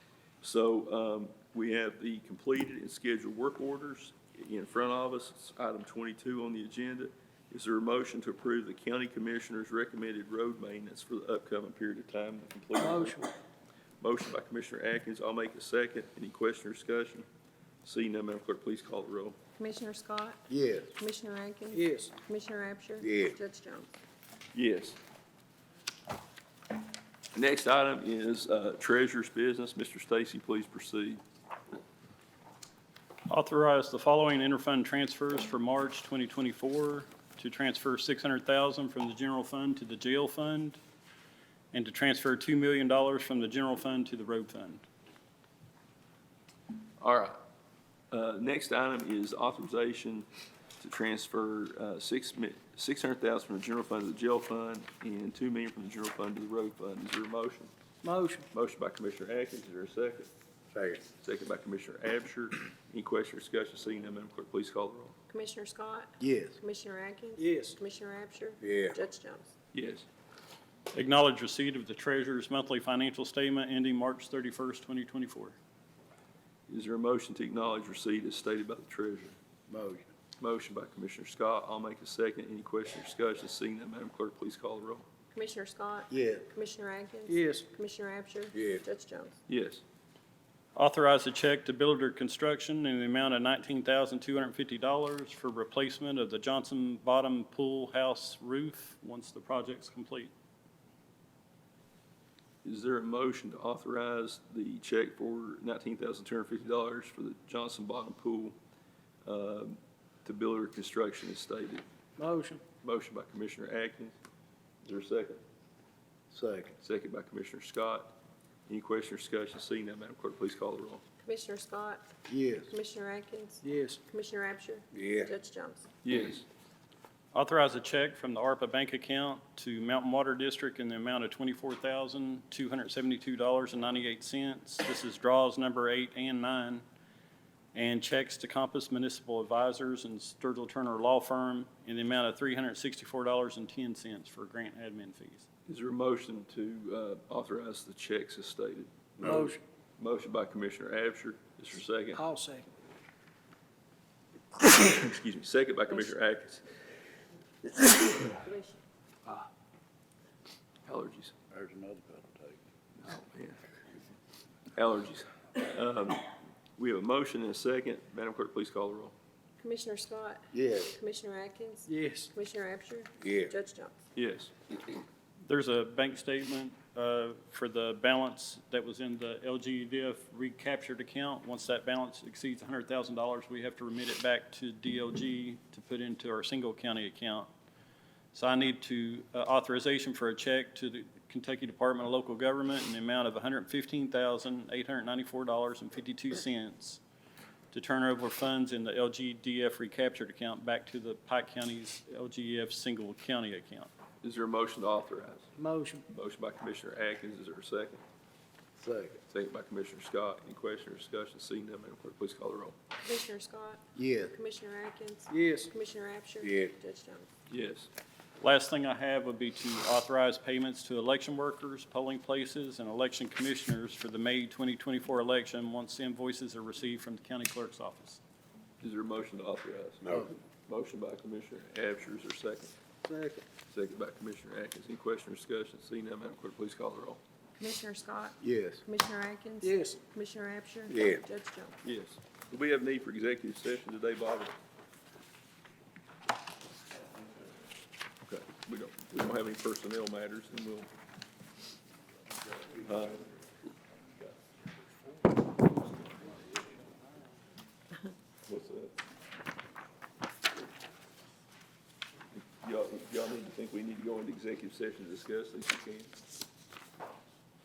So um, we have the completed and scheduled work orders in front of us. It's item 22 on the agenda. Is there a motion to approve the county commissioner's recommended road maintenance for the upcoming period of time? the completed work? Motion. Motion by Commissioner Atkins. I'll make a second. Any question or discussion? Seeing none, Madam Clerk, please call the roll. Commissioner Scott? Yes. Commissioner Atkins? Yes. Commissioner Abshur? Yeah. Judge Jones? Yes. Next item is uh, treasurer's business. Mr. Stacy, please proceed. Authorize the following interfund transfers for March 2024 to transfer 600,000 from the general fund to the jail fund and to transfer $2 million from the general fund to the road fund. All right. Uh, Next item is authorization to transfer uh, six mi- 600,000 from the general fund to the jail fund and 2 million from the general fund to the road fund. Is there a motion? Motion. Motion by Commissioner Atkins, is there a second? Second. Second by Commissioner Abshur. Any question or discussion? Seeing none, Madam Clerk, please call the roll. Commissioner Scott? Yes. Commissioner Atkins? Yes. Commissioner Abshur? Yeah. Judge Jones? Yes. Acknowledge receipt of the treasurer's monthly financial statement ending March 31st, 2024. Is there a motion to acknowledge receipt as stated by the treasurer? Motion. Motion by Commissioner Scott, I'll make a second. Any question or discussion? Seeing none, Madam Clerk, please call the roll. Commissioner Scott? Yeah. Commissioner Atkins? Yes. Commissioner Abshur? Yeah. Judge Jones? Yes. Authorize a check to Builder Construction in the amount of $19,250 for replacement of the Johnson Bottom Pool House roof once the project's complete. Is there a motion to authorize the check for nineteen thousand two hundred fifty dollars for the Johnson Bottom Pool um, to Builder Construction as stated? Motion. Motion by Commissioner Atkins. Is there a second? Second. Second by Commissioner Scott. Any question or discussion? Seeing none, Madam Clerk, please call the roll. Commissioner Scott? Yes. Commissioner Atkins? Yes. Commissioner Abshur? Yeah. Judge Jones? Yes. Authorize a check from the ARPA bank account to Mountain Water District in the amount of twenty-four thousand, two hundred seventy-two dollars and ninety-eight cents. This is draws number eight and nine. And checks to Compass Municipal Advisors and Sturgill Turner Law Firm in the amount of three hundred sixty-four dollars and ten cents for grant admin fees. Is there a motion to uh, authorize the checks as stated? Motion. Motion by Commissioner Abshur. Is there a second? I'll second. Excuse me. Second by Commissioner Atkins. Ah. Commissioner- Allergies. There's another pedal Oh, man. Allergies. Um, We have a motion and a second. Madam Clerk, please call the roll. Commissioner Scott? Yes. Commissioner Atkins? Yes. Commissioner Abshur? Yeah. Judge Jones? Yes. There's a bank statement uh, for the balance that was in the LGDF recaptured account. Once that balance exceeds $100,000, we have to remit it back to DLG to put into our single county account. So I need to uh, authorization for a check to the Kentucky Department of Local Government in the amount of $115,894.52 to turn over funds in the LGDF recaptured account back to the Pike County's LGDF single county account. Is there a motion to authorize? Motion. Motion by Commissioner Atkins. Is there a second? Second. Second by Commissioner Scott. Any question or discussion? Seeing none, Madam Clerk, please call the roll. Commissioner Scott? Yes. Commissioner Atkins? Yes. Commissioner Abshur? Yeah. Judge Jones? Yes. Last thing I have would be to authorize payments to election workers, polling places, and election commissioners for the May 2024 election once invoices are received from the county clerk's office. Is there a motion to authorize? Motion. Motion by Commissioner Abshur. Is there a second? Second. Second by Commissioner Atkins. Any question or discussion? Seeing none, Madam Clerk, please call the roll. Commissioner Scott? Yes. Commissioner Atkins? Yes. Commissioner Abshur? Yeah. Judge Jones? Yes. Do we have need for executive session today, Bobby? Okay, we don't, we don't have any personnel matters, and we'll. uh, What's that? Y'all, y'all need to think we need to go into executive session to discuss this, you can.